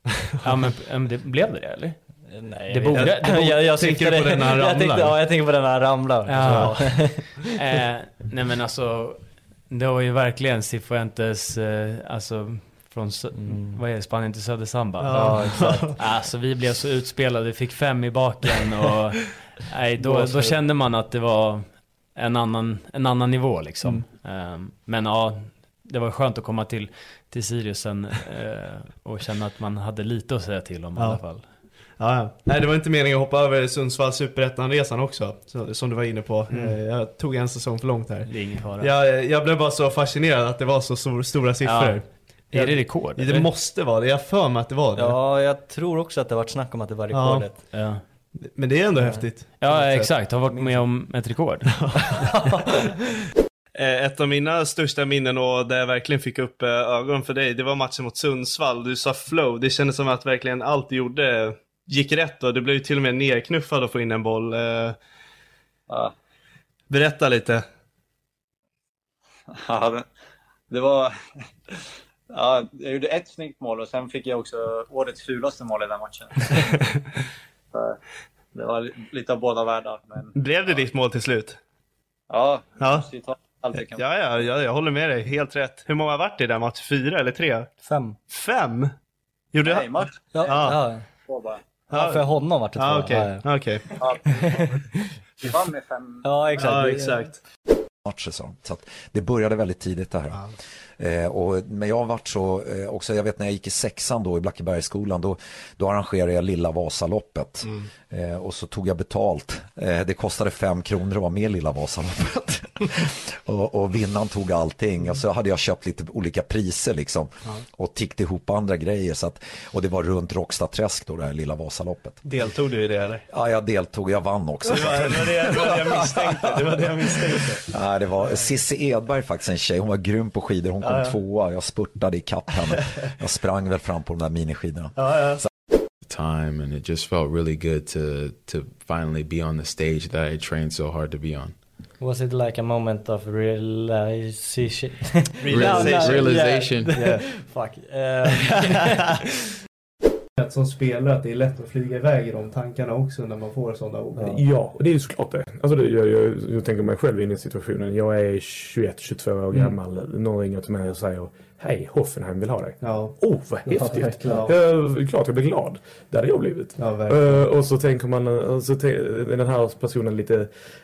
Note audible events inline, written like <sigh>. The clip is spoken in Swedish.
<laughs> Ja, men, ja, men det, blev det det eller? Nej, det borde... det borde- jag, jag syftade- <laughs> Jag tänkte, ja, jag tänker på den när han ramlar. Ja. Så, eh, nej men alltså, det var ju verkligen Cifuentes, eh, alltså från, Sö- vad är det, Spanien till Södersamba. Ja, exakt. <laughs> Alltså vi blev så utspelade, vi fick fem i baken och nej, då, då Gåshud. kände man att det var en annan, en annan nivå liksom. Eh, men ja, det var skönt att komma till, till Siriusen eh, och känna att man hade lite att säga till om i Ja. alla fall. Ja, ja. Nej, det var inte meningen att hoppa över Sundsvall Superettan-resan också, så- som du var inne på. Mm. Eh, Jag tog en säsong för långt här. Det är ingen fara. Jag, jag blev bara så fascinerad att det var så stor, stora siffror. Är det rekord, Det eller? måste vara det, jag har för mig att det var det. ja, jag tror också att det varit snack om att det var Ja. rekordet. Ja. Men det är ändå häftigt. Ja exakt, har varit med om ett <laughs> rekord. <laughs> Eh, Ett av mina största minnen och där jag verkligen fick upp eh, ögonen för dig, det var matchen mot Sundsvall. Du sa flow, det kändes som att verkligen allt du gjorde gick rätt och du blev ju till och med nerknuffad att få in en boll. Eh, Berätta lite. Ja, det, det var... <laughs> Ja, jag gjorde ett snyggt mål och sen fick jag också årets fulaste mål i den <laughs> matchen. Så det var lite av båda världar. Men Blev det ditt mål till slut? ja, Ja. jag måste ju ta allt jag kan. Ja, ja, ja, jag håller med dig. Helt rätt. Hur många vart det i den matchen? Fyra eller tre? Fem. Fem? Gjorde Nej, match. Ja, Ah. ja. Två bara. Ja, för honom vart det Ja, två. Ah, okej. Ja, ja. okej. Ja, vi vann med fem. Ja, exakt. Ja, Det- exakt. matchsäsong. Så att det började väldigt tidigt det här. Eh, och, men jag har varit så, eh, också jag vet när jag gick i sexan då i Blackebergsskolan, då, då arrangerade jag Lilla Vasaloppet. Eh, och så tog jag betalt, eh, det kostade fem kronor att vara med i Lilla Vasaloppet. och, och vinnaren tog allting och så hade jag köpt lite olika priser liksom. Ja. Och tickt ihop andra grejer. Så att, och det var runt Råckstadsträsk då det här Lilla Vasaloppet. Deltog du i det eller? Ja, jag deltog, jag vann också. Det var det, var det, jag- det, var det jag misstänkte. Det var det jag misstänkte. Nej, det var Cissi Edberg faktiskt, en tjej. Hon var grym på skidor. Hon kom Ja, ja. tvåa. Jag spurtade i kapp henne. Jag sprang väl fram på de där miniskidorna. time and it just felt really good to to finally be on the stage that I trained so hard to be on. Was it like a moment of <laughs> realization? Realization. Realization. <laughs> Yeah. Yeah. Fuck. Eh, Att som spelare att det är lätt att flyga iväg i de tankarna också när man får sådana ord. Ja, det är ju såklart det. Alltså det jag, jag, jag tänker mig själv in i situationen. Jag är 21-22 år Mm. gammal. Någon ringer till mig och säger Hej, Hoffenheim vill ha dig. Ja. Oh, vad Ja, häftigt! verkligen. Ja, det är klart jag blir glad. Det hade jag blivit. Ja, verkligen. Eh, och så tänker man, och så te- är den här personen lite